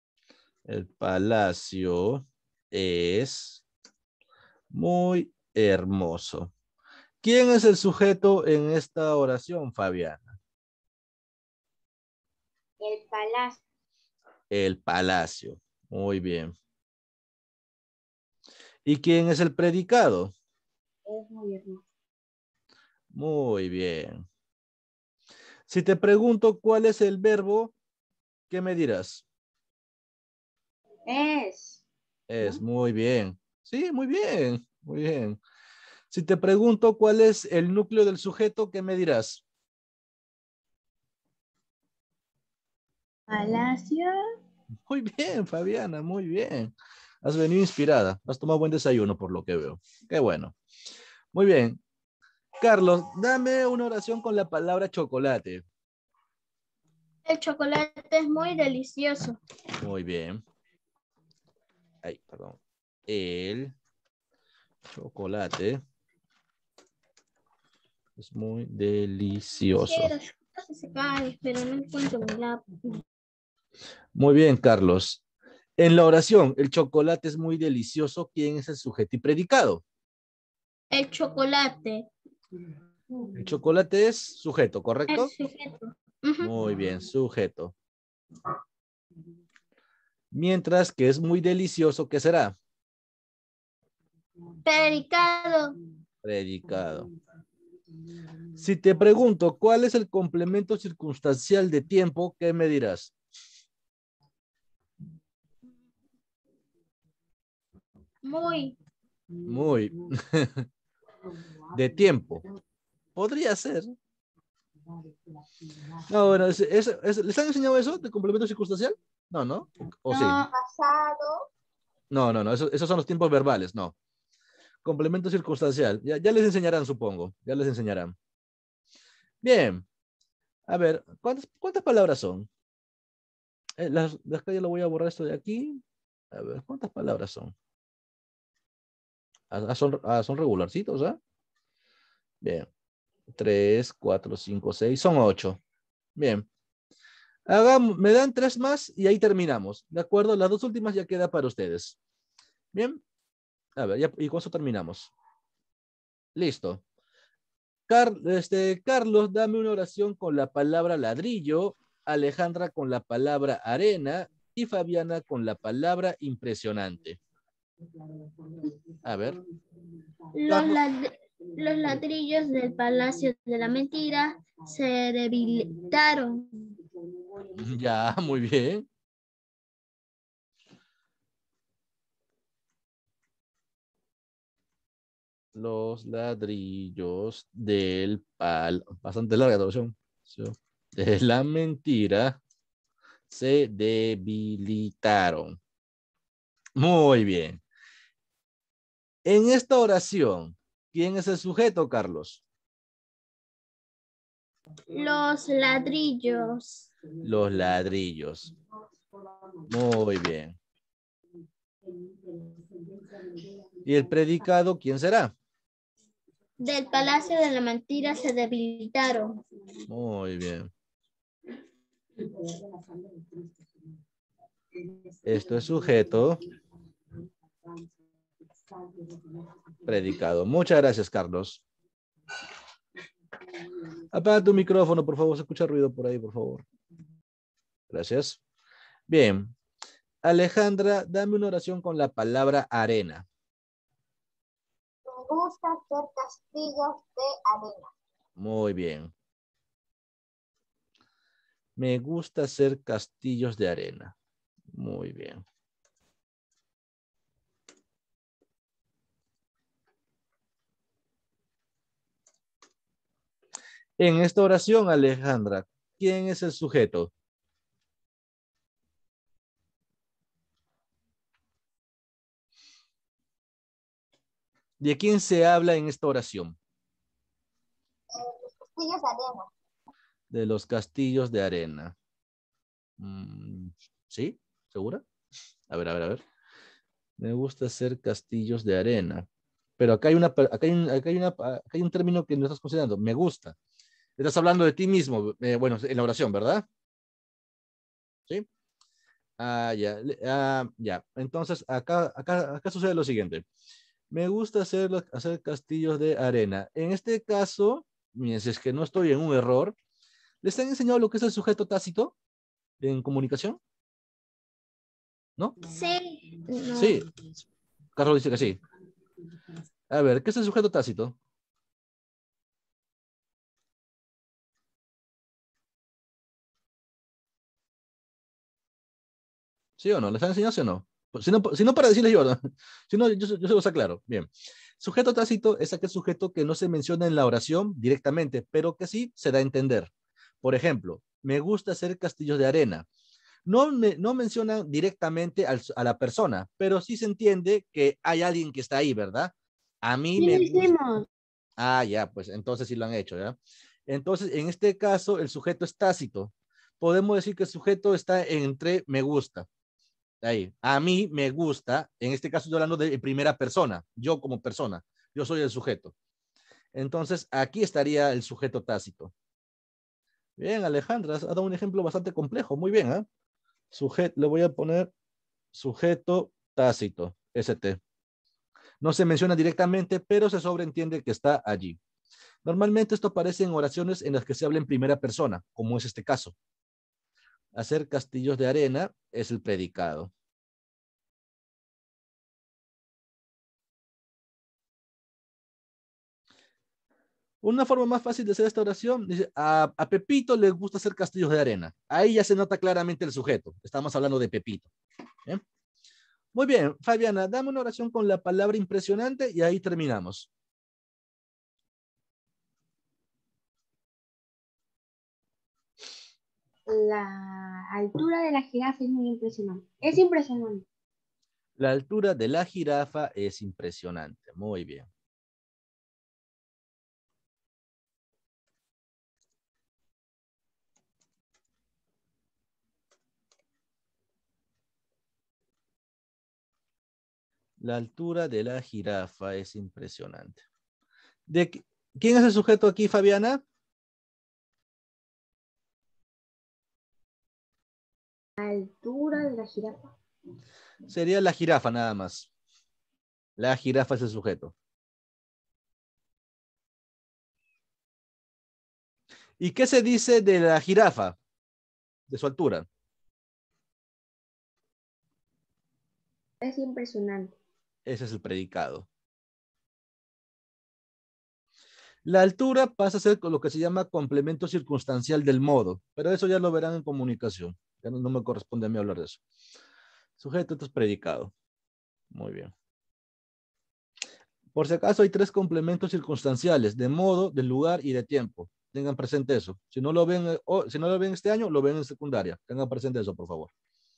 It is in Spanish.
El palacio es muy hermoso. ¿Quién es el sujeto en esta oración, Fabiana? El palacio El palacio. Muy bien. ¿Y quién es el predicado? es muy hermoso. Muy bien. Si te pregunto cuál es el verbo, ¿qué me dirás? Es Es muy bien. Sí, muy bien. Muy bien. Si te pregunto cuál es el núcleo del sujeto, ¿qué me dirás? palacio. Muy bien, Fabiana, muy bien. Has venido inspirada. Has tomado buen desayuno por lo que veo. Qué bueno. Muy bien. Carlos, dame una oración con la palabra chocolate. El chocolate es muy delicioso. Muy bien. Ay, perdón. El chocolate es muy delicioso. Muy bien, Carlos. En la oración, el chocolate es muy delicioso. ¿Quién es el sujeto y predicado? El chocolate. El chocolate es sujeto, ¿correcto? El sujeto. Muy bien, sujeto. Mientras que es muy delicioso, ¿qué será? Predicado. Predicado. Si te pregunto cuál es el complemento circunstancial de tiempo, ¿qué me dirás? Muy. Muy. de tiempo. Podría ser. No, bueno, es- es- es- ¿les han enseñado eso de complemento circunstancial? No, ¿no? ¿O sí? No, Pasado, No, no, no, eso- esos son los tiempos verbales, no. Complemento circunstancial. Ya, les enseñarán, supongo. Ya les enseñarán. Bien. A ver, ¿cuántas, cuántas palabras son? Eh, las, las ya lo voy a borrar esto de aquí. A ver, ¿cuántas palabras son? Ah, ah, son, ah, son regularcitos, ¿ah? Bien. Tres, cuatro, cinco, seis. Son ocho. Bien. Hagamos, me dan tres más y ahí terminamos. ¿De acuerdo? Las dos últimas ya queda para ustedes. Bien. A ver, ya, y con eso terminamos. Listo. Car- este, Carlos, dame una oración con la palabra ladrillo, Alejandra con la palabra arena y Fabiana con la palabra impresionante. A ver. Los, lad- los ladrillos del Palacio de la Mentira se debilitaron. Ya, muy bien. Los ladrillos del pal, bastante larga traducción. De la mentira se debilitaron. Muy bien. En esta oración, ¿quién es el sujeto, Carlos? Los ladrillos. Los ladrillos. Muy bien. ¿Y el predicado quién será? Del Palacio de la Mentira se debilitaron. Muy bien. Esto es sujeto. Predicado. Muchas gracias, Carlos. Apaga tu micrófono, por favor. Se escucha ruido por ahí, por favor. Gracias. Bien. Alejandra, dame una oración con la palabra arena. Gusta hacer castillos de arena. Muy bien. Me gusta hacer castillos de arena. Muy bien. En esta oración, Alejandra, ¿quién es el sujeto? ¿De quién se habla en esta oración? Los castillos de arena. De los castillos de arena. Mm, ¿Sí? ¿Segura? A ver, a ver, a ver. Me gusta hacer castillos de arena. Pero acá hay, una, acá hay, un, acá hay, una, acá hay un término que no estás considerando. Me gusta. Estás hablando de ti mismo, eh, bueno, en la oración, ¿verdad? ¿Sí? Ah, ya, ah, ya. Entonces, acá, acá, acá sucede lo siguiente. Me gusta hacer, hacer castillos de arena. En este caso, miren, si es que no estoy en un error, ¿les han enseñado lo que es el sujeto tácito en comunicación? ¿No? Sí. Sí. Carlos dice que sí. A ver, ¿qué es el sujeto tácito? ¿Sí o no? ¿Les han enseñado sí o no? Pues, si no, si no para decirles yo, ¿no? si no, yo, yo se los aclaro. Bien. Sujeto tácito es aquel sujeto que no se menciona en la oración directamente, pero que sí se da a entender. Por ejemplo, me gusta hacer castillos de arena. No, me, no menciona directamente al, a la persona, pero sí se entiende que hay alguien que está ahí, ¿verdad? A mí Sí, me gusta-. Ah, ya, pues entonces sí lo han hecho, ¿ya? Entonces, en este caso, el sujeto es tácito. Podemos decir que el sujeto está entre me gusta. Ahí, a mí me gusta, en este caso estoy hablando de primera persona, yo como persona, yo soy el sujeto. Entonces, aquí estaría el sujeto tácito. Bien, Alejandra, has dado un ejemplo bastante complejo, muy bien. Sujeto, le voy a poner sujeto tácito, ST. No se menciona directamente, pero se sobreentiende que está allí. Normalmente esto aparece en oraciones en las que se habla en primera persona, como es este caso. Hacer castillos de arena es el predicado. Una forma más fácil de hacer esta oración, dice, a, Pepito le gusta hacer castillos de arena. Ahí ya se nota claramente el sujeto. Estamos hablando de Pepito. ¿Bien? Muy bien, Fabiana, dame una oración con la palabra impresionante y ahí terminamos. La altura de la jirafa es muy impresionante. Es impresionante. La altura de la jirafa es impresionante. Muy bien. La altura de la jirafa es impresionante. ¿De ¿Quién es el sujeto aquí, Fabiana? Altura de la jirafa. Sería la jirafa nada más. La jirafa es el sujeto. ¿Y qué se dice de la jirafa? De su altura. Es impresionante. Ese es el predicado. La altura pasa a ser con lo que se llama complemento circunstancial del modo, pero eso ya lo verán en comunicación. No, me corresponde a mí hablar de eso. Sujeto, esto es predicado. Muy bien. Por si acaso hay tres complementos circunstanciales, de modo, de lugar y de tiempo. Tengan presente eso. Si no lo ven, eh, si no lo ven este año, lo ven en secundaria. Tengan presente eso, por favor.